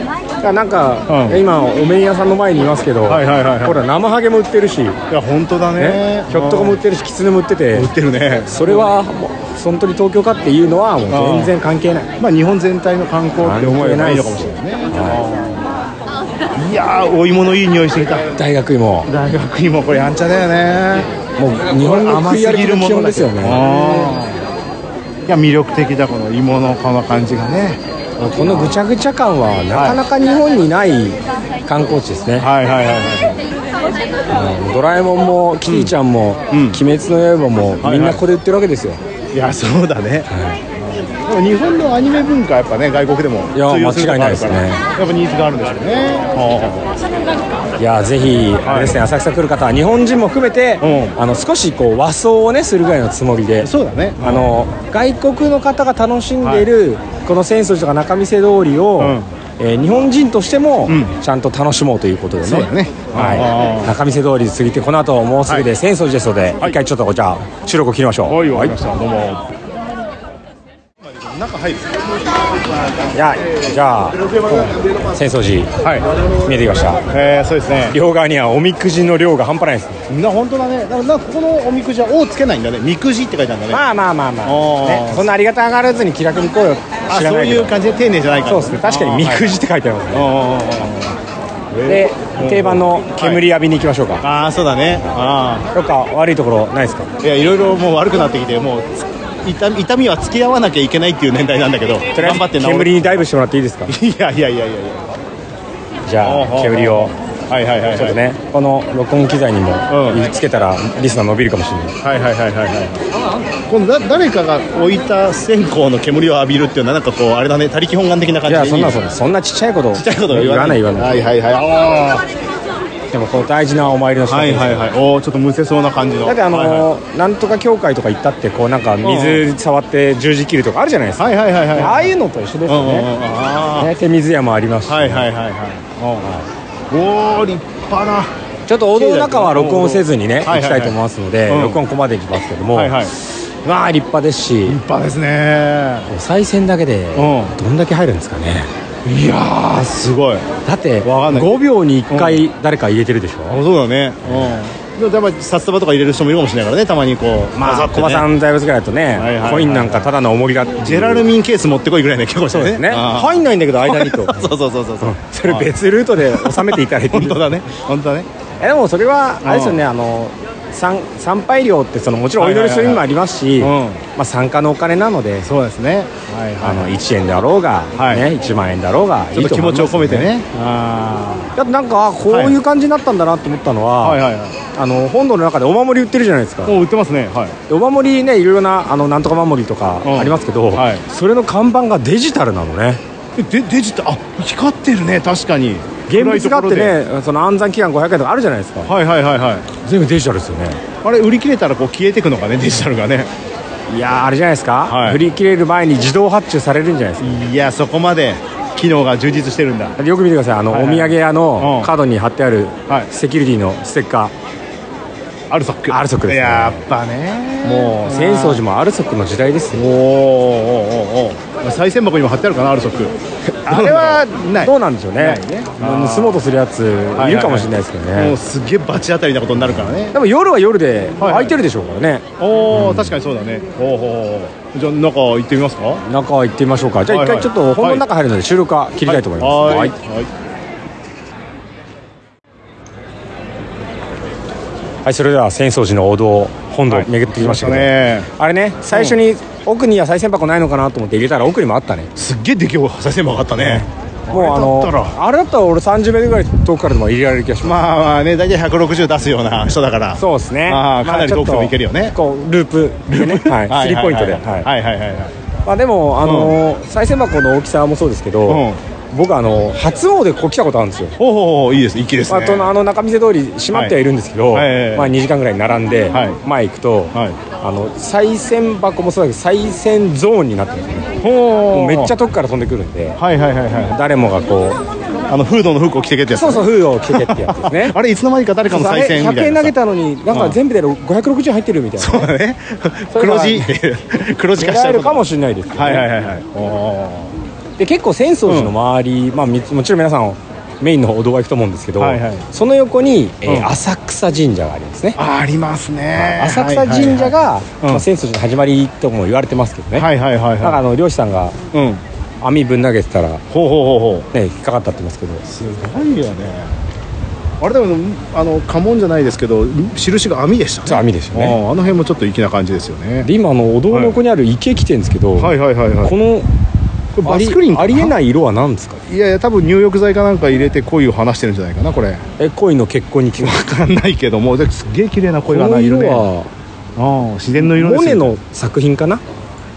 だからなんか、うん今お麺屋さんの前にいますけど、はいはいはいはいほら生ハゲも売ってるし、いや本当だねね、ひょっとこも売ってるしキツネも売ってて売ってるねそれはもう本当に東京かっていうのはもう全然関係ないまあ日本全体の観光って思えばいいのかもしれないねいやーお芋のいい匂いしてきた大学芋大学芋これやんちゃだよねもう日本の食い歩きの基本ですよねいや魅力的だこの芋のこの感じがねこのぐちゃぐちゃ感はなかなか日本にない観光地ですね、はいはいはいドラえもんもキティちゃんも、うん鬼滅の刃も、はいみんなここで売ってるわけですよ、いやそうだね、でも日本のアニメ文化はやっぱね外国でもいや通用するとこあるから間違いないですねやっぱニーズがあるんでしょうねあい、やぜひ、あれですね浅草来る方は日本人も含めて、うんあの少しこう和装をねするぐらいのつもりであそうだねあの外国の方が楽しんでいる、この浅草寺とか仲見世通りを、うんえー日本人としてもうんちゃんと楽しもうということでね,、そうだねはあい、ー仲見世通り過ぎてこの後もうすぐでは浅草寺ですので、一回ちょっとじゃあ収録を切りましょう、はいわかりましたどうも中入るいやじゃあ浅草寺はい見えてきましたえー、そうですね両側にはおみくじの量が半端ないですねな本当だねななんかここのおみくじは「お」つけないんだねみくじって書いてあるんだね、まあまあまあまあ、おーね、そんなありがたがらずに気楽に行こうよあ知らそなういけいどう感じで丁寧じゃないからそうですね確かにみくじって書いてありますねあで定番の煙浴びに行きましょうか、あーそうだねあどっか悪いところないですかあいやいろいろもう悪くなってきてもうつ痛み痛みは付き合わなきゃいけないっていう年代なんだけどとりあ頑張ってえず治る煙にダイブしてもらっていいですかいやいやいやいやいやじゃあ煙をはいはいはいはいちょっとねこの録音機材にもうんつけたらリスナー伸びるかもしれないはいはいはいはいはい今度だ誰かが置いた線香の煙を浴びるっていうのはなんかこうあれだね他力本願的な感いじでやそんなちそんなそんなちっちゃいことちっちゃいことは言わない言わないはいはいはいあーでもこの大事なお参りの仕方はいはいはいおおちょっとむせそうな感じのだってあのはいはいなんとか教会とか行ったってこうなんか水触って十字切るとかあるじゃないですか、はいはいはいはいああいうのと一緒ですようんうんうんうんねあーね手水屋もありますし、はいはいはいはいおおー立派なちょっとお堂の中は録音せずにね、はいはいはい行きたいと思いますので、うん録音ここまで行きますけども、はいはいまあ立派ですし、立派ですねお賽銭だけでうんどんだけ入るんですかね、いやーすごいだってわかんない5秒に1回誰か入れてるでしょ、あそうだねうんでもやっぱり札束とか入れる人もいるかもしれないからねたまにこうまあってね駒さん財閥ぐらいだとね、はいはいはいコインなんかただの重りがジェラルミンケース持ってこいぐらいの結構そうですねは入んないんだけど間にと そうそうそうそうそうそれ別ルートで収めていただいていい本当だね本当だねえでもそれはあれですよねあの参参拝料ってそのもちろんお祈りする意味もありますし、はいはいはいうんまあ、参加のお金なのでそうですねはいあのはい1円だろうが、はいね、1万円だろうがいいちょっとと気思持いますちを込めてよねあだってなんかあこういう感じになったんだなと思ったのあは、はいはいはいあの本堂の中でお守り売ってるじゃないですかもう売ってますねはいでお守りねいろいろなあのなんとか守りとかうんありますけど、はいそれの看板がデジタルなのねえでデジタルあ光ってるね確かに現物があ暗っいところてでねその暗算期間500円とかあるじゃないですかはいはいはいはい全部デジタルですよねあれ売り切れたらこう消えてくのかねデジタルがねいやーあれじゃないですか、はい振り切れる前に自動発注されるんじゃないですいやそこまで機能が充実してるんだかよく見てくださいあの、はいはいお土産屋うのんカードに貼ってあるはいセキュリティのステッカー、アルソックアルソックですねやっぱねもう、浅草寺もアルソックの時代ですおーよ。おーおーおー再銭箱にも貼ってあるか なアルソックあれは、ないどうなんでしょうねないね。もう盗もうとするやつ、いるかもしれないですけどもねう。すげえバチ当たりなことになるからねでも夜は夜で、はい空いてるでしょうからね。おお、確かにそうだねおーおーおーじゃあ中行ってみますか中行ってみましょうか。じゃあは一いは回いちょっと本の中入るので収録は切りたいと思います。ははいい。はいはい、それでは浅草寺のお堂、本堂巡ってきましたけど。ねあれね、最初に奥には再銭箱ないのかなと思って入れたら奥にもあったね。すっげえでけえ再銭箱あったねもうああれだったの、あれだったら俺30メートルぐらい遠くからでも入れられる気がします。まあまあね大体160出すような人だからそうですね。ああかなりまあちょっと遠くも行けるよねこうループでね、はい、スリーポイントで。はいはいはいはいはいはいまあでもあのー再生箱の大きさもそうですけど、うん僕あの初詣でこう来たことあるんですよ。ほうほうほういいです一気ですまあ、ねとあの中見世通り閉まってはいるんですけど、はいはいはいまあ、2時間ぐらい並んで、はい前行くと、はいあの再銭箱もそうだけど再銭ゾーンになってるんですよねほもううめっちゃ遠くから飛んでくるんではいはいはいは誰もがこいあのフードの服を着てけってうやつそうそう封を着てけってやつです ねあれいつの間にか誰かのそうあ再れ選み100たい円投なげさたのになんか全部で560入ってるみたいな、ね、そうだねれ黒が字っていう黒字化し狙ちゃえうるかもししれないですけど、ねはいはいはいはいおで結構浅草寺の周り、まあ、みもちろん皆さんメインのお堂は行くと思うんですけど、はいはいその横に、えーうん浅草神社がありますね、ーありますね浅草神社が、うんまあ、浅草寺の始まりとも言われてますけどね、はいはいはいはいだからはあいの漁師さんがうん網ぶん投げてたら、ね、ほうほうほうほう引っかかったって言いますけどすごいよねあれでもあの家紋じゃないですけど印が網でしたねそう網でしたねあーあの辺もちょっと粋な感じですよねで今あのお堂の横にある池来てるんですけど、はいはいはいはいこのこれあバりスクリーンかありえない色は何ですかいやいや多分入浴剤かなんか入れて恋を話してるんじゃないかなこれえ恋の結婚に聞く分かんないけどもですっげえ綺麗なこ恋がのない色るねはああ自然の色でモすネよの作品かな